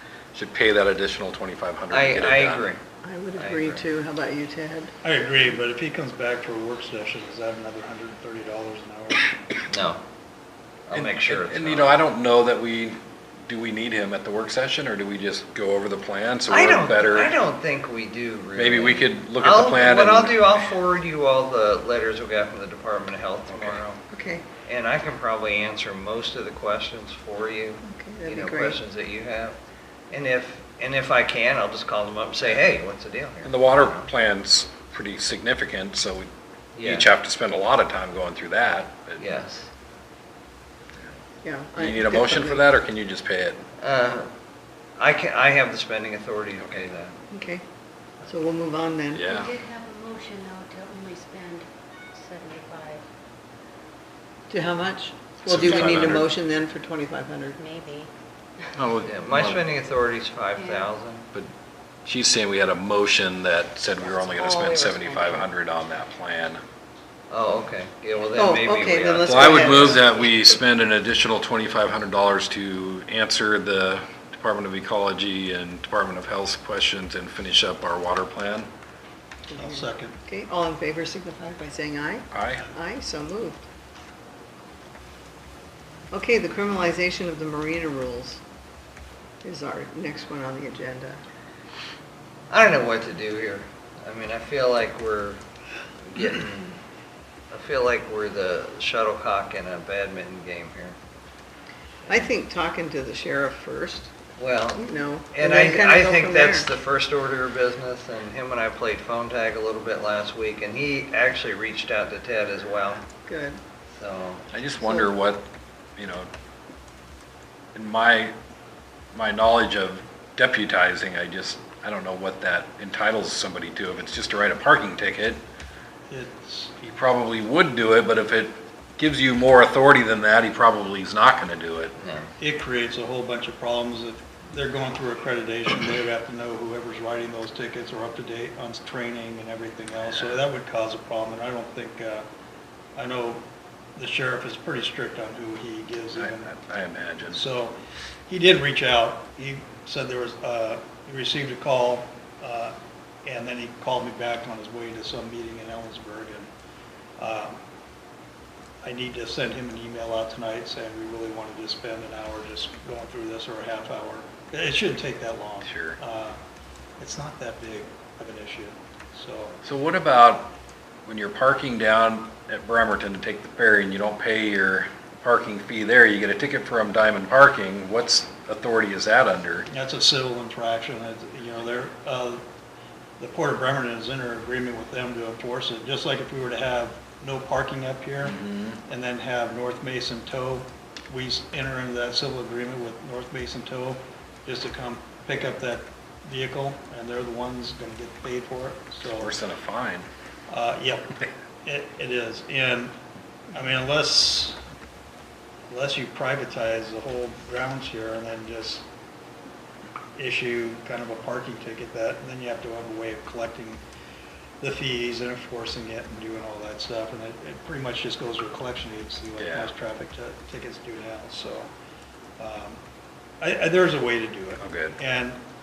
should pay that additional 2,500. I, I agree. I would I agree agree. too. How about you, Ted? I agree, but if he comes back for a work session, is that another hundred and thirty dollars an hour? No. I'll And- make sure and- it's And, you not. know, I don't know that we, do we need him at the work session, or do we just go over the plan so I we're don't, better? I don't think we do really. Maybe we could look at the I'll- plan What I'll and- do, I'll forward you all the letters we got from the Department of Health tomorrow. Okay, And I can probably answer most of the questions for you. Okay, that'd you be know, great. Questions that you have. And if, and if I can, I'll just call them up and say, hey, what's the deal here? And the water plan's pretty significant, so we Yeah. each have to spend a lot of time going through that. but- Yes. yeah. Do I- you need a motion for definitely. that, or can you just pay it? Uh, I can, I have the spending authority to pay that. Okay, so we'll move on then. Yeah. We did have a motion though to only spend seventy-five, To how much? Well, do we need a 7,500. motion then for 2,500? maybe. Oh, Yeah, My spending authority is five thousand. But she's saying we had a motion that said we were only gonna That's all we spend were seventy-five hundred on that plan. Oh, okay. Yeah, well Oh, then maybe we ought okay, then let's So go I would ahead. move that we spend an additional twenty-five hundred dollars to answer the Department of Ecology and Department of Health's questions and finish up our water plan. I'll second. Okay, all in favor signify by saying aye. Aye. Aye, so moved. Okay, the criminalization of the marina rules is our next one on the agenda. I don't know what to do here. I mean, I feel like we're getting, I feel like we're the shuttlecock in a badminton game here. I think talking to the sheriff first, Well, you know. and then kinda I, I go think from that's the there. first order of business, and him and I played phone tag a little bit last week, and he actually reached out to Ted as well, Good. so. I just wonder what, you know, in my, my knowledge of deputizing, I just, I don't know what that entitles somebody to. If it's just to write a parking ticket, It's, he probably would do it, but if it gives you more authority than that, he probably is not gonna do it. No. it creates a whole bunch of problems. If they're going through accreditation, they would have to know whoever's writing those tickets are up to date on training and everything else. So that would cause a problem, and I don't think, uh, I know the sheriff is pretty strict on who he gives I, even I imagine. So he did reach out. He said there was, uh, he received a call, uh, and then he called me back on his way to some meeting in Ellensburg. And um, I need to send him an email out tonight saying we really wanted to spend an hour just going through this or a half hour. It shouldn't take that long. Sure. Uh, It's not that big of an issue, so. So what about when you're parking down at Bremerton to take the ferry and you don't pay your parking fee there, you get a ticket from Diamond Parking, what's authority is that under? That's a civil infraction, It's, you know, they're, uh, the Port of Bremerton is in an agreement with them to enforce it, just like if we were to have no parking up here and then have North Mason Tow, we s- enter into that civil agreement with North Mason Tow just to come pick up that vehicle, and they're the ones gonna get paid for it, so. Worse than a fine. Uh, yep, it, it is, and, I mean, unless, unless you privatize the whole grounds here and then just issue kind of a parking ticket that, then you have to have a way of collecting the fees and enforcing it and doing all that stuff, and it, it pretty much just goes to a collection agency like Yeah. most traffic ti- tickets do now, so. um, I, I, there's a way to do it. Oh, good. And